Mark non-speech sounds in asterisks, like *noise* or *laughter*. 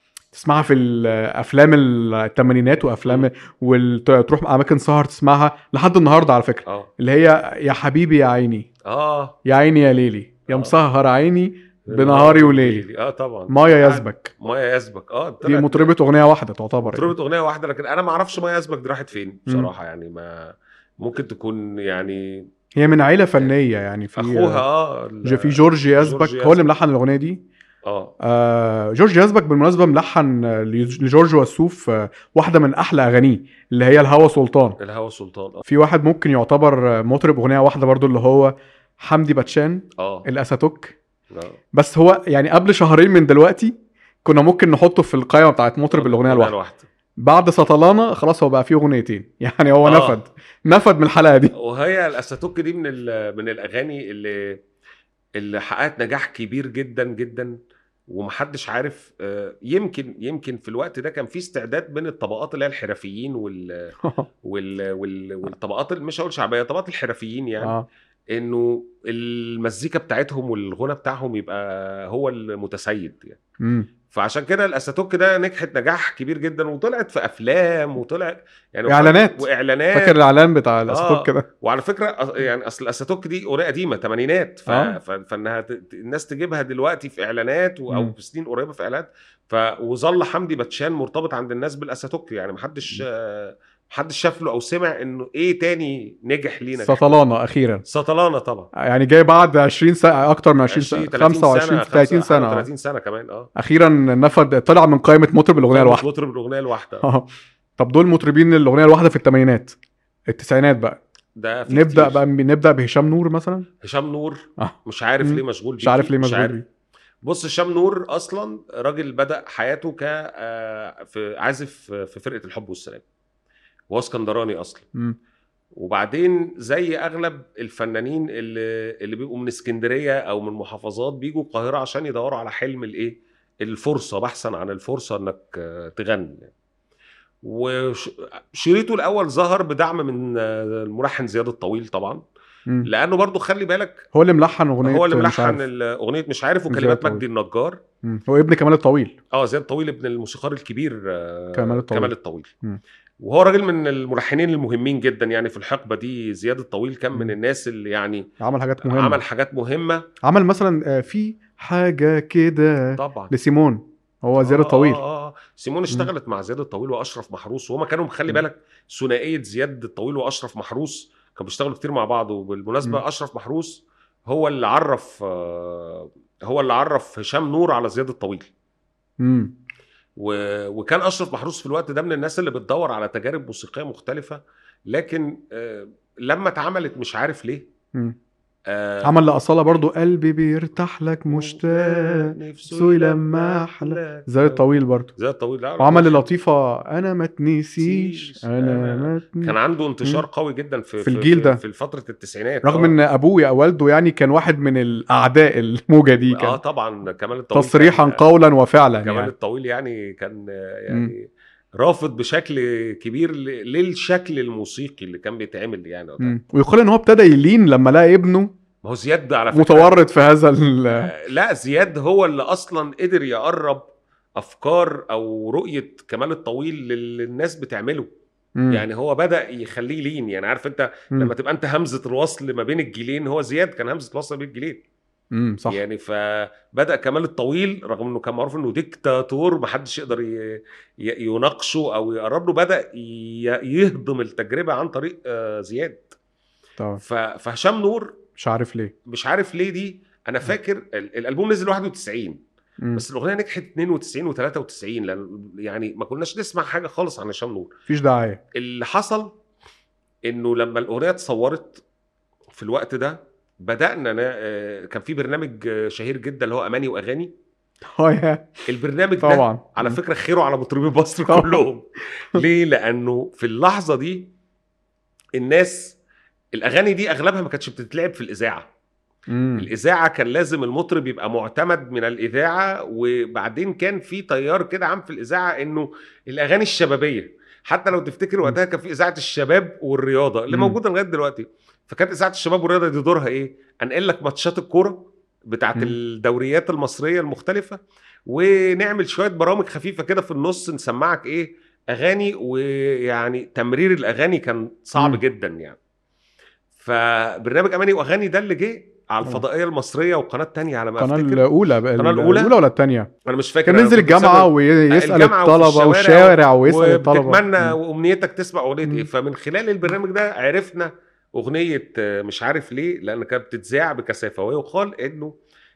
تسمعها في الافلام الثمانينات وافلام وتروح اماكن سهر تسمعها لحد النهارده على فكره اه اللي هي يا حبيبي يا عيني اه يا عيني يا ليلي يا آه. مسهر عيني بنهاري وليلي اه طبعا مايا يزبك مايا يزبك اه دي طلعت- مطربه اغنيه واحده تعتبر يعني. مطربة اغنيه واحده لكن انا ما اعرفش مايا يزبك دي راحت فين بصراحه يعني ما ممكن تكون يعني هي من عيله فنيه يعني في اخوها اه ال- ج- في جورج يزبك جورج هو اللي يزبك. ملحن الاغنيه دي اه آه جورج يزبك بالمناسبه ملحن آه، ليج- لجورج وسوف آه، واحده من احلى اغانيه اللي هي الهوى سلطان الهوى سلطان اه في واحد ممكن يعتبر آه، مطرب اغنيه واحده برضو اللي هو حمدي باتشان اه الاساتوك آه. بس هو يعني قبل شهرين من دلوقتي كنا ممكن نحطه في القائمه بتاعت مطرب الاغنيه الواحده بعد سطلانه خلاص هو بقى فيه اغنيتين *laughs* يعني هو آه. نفد نفد من الحلقه دي وهي الاساتوك دي من ال- من الاغاني اللي اللي حققت نجاح كبير جدا جدا ومحدش عارف آه، يمكن يمكن في الوقت ده كان في استعداد من الطبقات اللي هي الحرفيين وال وال وال والطبقات ال- مش هقول شعبيه طبقات الحرفيين *laughs* يعني آه. انه المزيكا بتاعتهم والغنى بتاعهم يبقى هو المتسيد يعني مم. فعشان كده الاساتوك ده نجحت نجاح كبير جدا وطلعت في افلام وطلعت يعني إعلانات. واعلانات فاكر الاعلان بتاع الاساتوك آه. كده وعلى فكره أص- يعني اصل الاساتوك دي اغنيه قديمه ثمانينات ف... آه. ف... فانها ت... ت- الناس تجيبها دلوقتي في اعلانات و... او مم. في سنين قريبه في اعلانات ف... وظل حمدي باتشان مرتبط عند الناس بالاساتوك يعني محدش آه، محدش شاف له او سمع انه ايه تاني نجح لينا سطلانه اخيرا سطلانه طبعا يعني جاي بعد 20 سنه اكتر من 20 سنه 30 25 30 سنه آه. 30 سنه كمان اه اخيرا نفد طلع من قائمه مطرب الاغنيه الواحده مطرب الاغنيه الواحده آه. طب دول مطربين الاغنيه الواحده في الثمانينات التسعينات بقى ده في نبدا كتير. بقى نبدا بهشام نور مثلا هشام نور آه. مش عارف مم. ليه مشغول مش عارف بيكي، ليه مشغول بيه. بص هشام نور اصلا راجل بدا حياته ك آه، في عازف في فرقه الحب والسلام وهو اسكندراني اصلا مم. وبعدين زي اغلب الفنانين اللي اللي بيبقوا من اسكندريه او من محافظات بيجوا القاهره عشان يدوروا على حلم الايه الفرصه بحثا عن الفرصه انك آه، تغني وشريطه الاول ظهر بدعم من آه، الملحن زياد الطويل طبعا مم. لانه برضو خلي بالك هو اللي ملحن اغنيه هو اللي مش عارف. ملحن ال- اغنيه مش عارف زياد وكلمات طويل. مجدي النجار مم. هو ابن كمال الطويل اه زياد طويل ابن الموسيقار الكبير آه، كمال الطويل. كمال الطويل مم. وهو راجل من الملحنين المهمين جدا يعني في الحقبه دي زياد الطويل كان مم. من الناس اللي يعني عمل حاجات مهمه مهمة. عمل عمل, حاجات مهمه عمل مثلا آه، في حاجه كده طبعا لسيمون هو زياد آه، الطويل آه آه. سيمون اشتغلت مع زياد الطويل واشرف محروس وهما كانوا خلي مم. بالك ثنائيه زياد الطويل واشرف محروس كانوا بيشتغلوا كتير مع بعض وبالمناسبه مم. اشرف محروس هو اللي عرف آه، هو اللي عرف هشام نور على زياد الطويل مم. و... وكان اشرف محروس في الوقت ده من الناس اللي بتدور على تجارب موسيقيه مختلفه لكن آه، لما اتعملت مش عارف ليه مم. آه، عمل لاصاله برضو قلبي بيرتاح لك مشتاق نفسه سوي لما أحلى. زي الطويل برضو زي الطويل لا وعمل للطيفة انا ما تنسيش سيش. انا أنا- ما كان تنسيش عنده انتشار قوي جدا في في الجيل ده. في فتره التسعينات رغم آه. ان ابويا او والده يعني كان واحد من الاعداء الموجه دي اه كان طبعا كمال الطويل تصريحا كان- قولا وفعلا كمال يعني الطويل يعني كان آه، يعني رافض بشكل كبير ل- للشكل الموسيقي اللي كان بيتعمل يعني وقتها. مم. ويقال ان هو ابتدى يلين لما لقى ابنه ما هو زياد على فكره متورط في هذا ال- لا زياد هو اللي اصلا قدر يقرب افكار او رؤيه كمال الطويل للي الناس بتعمله مم. يعني هو بدا يخليه لين يعني عارف انت مم. لما تبقى انت همزه الوصل ما بين الجيلين هو زياد كان همزه الوصل بين الجيلين مم. صح يعني فبدا كمال الطويل رغم انه كان معروف انه ديكتاتور محدش يقدر ي- ي- يناقشه او يقرب له بدا ي- يهضم التجربه عن طريق آه، زياد طبعا ف- فهشام نور مش عارف ليه مش عارف ليه دي انا فاكر ال- الالبوم نزل 91 مم. بس الاغنيه نجحت 92 و93 لان يعني ما كناش نسمع حاجه خالص عن هشام نور مفيش داعي *laughs* اللي حصل انه لما الاغنيه اتصورت في الوقت ده بدانا نا... آه، كان في برنامج آه، شهير جدا اللي هو اماني واغاني اه يا البرنامج ده طبعا على مم. فكره خيره على مطربي مصر طبعاً. كلهم ليه لانه في اللحظه دي الناس الاغاني دي اغلبها ما كانتش بتتلعب في الاذاعه مم. الاذاعه كان لازم المطرب يبقى معتمد من الاذاعه وبعدين كان في تيار كده عام في الاذاعه انه الاغاني الشبابيه حتى لو تفتكر وقتها كان في اذاعه الشباب والرياضه اللي مم. إيه؟ موجوده لغايه دلوقتي فكانت اذاعه الشباب والرياضه دي دورها ايه؟ انقل لك ماتشات الكوره بتاعت مم. الدوريات المصريه المختلفه ونعمل شويه برامج خفيفه كده في النص نسمعك ايه اغاني ويعني تمرير الاغاني كان صعب مم. جدا يعني فبرنامج اماني واغاني ده اللي جه على آه. الفضائيه المصريه وقناه تانية على ما القناه افتكر الاولى بقى القناة الأولى؟ الاولى ولا الثانيه انا مش فاكر كان أنا ينزل كنت بسمع الجامعه ويسال الجامعة وفي الطلبه والشوارع ويسال الطلبه وبتتمنى مم. وامنيتك تسمع اغنيه مم. ايه فمن خلال البرنامج ده عرفنا اغنيه آه، مش عارف ليه لان كانت بتتذاع بكثافه ويقال انه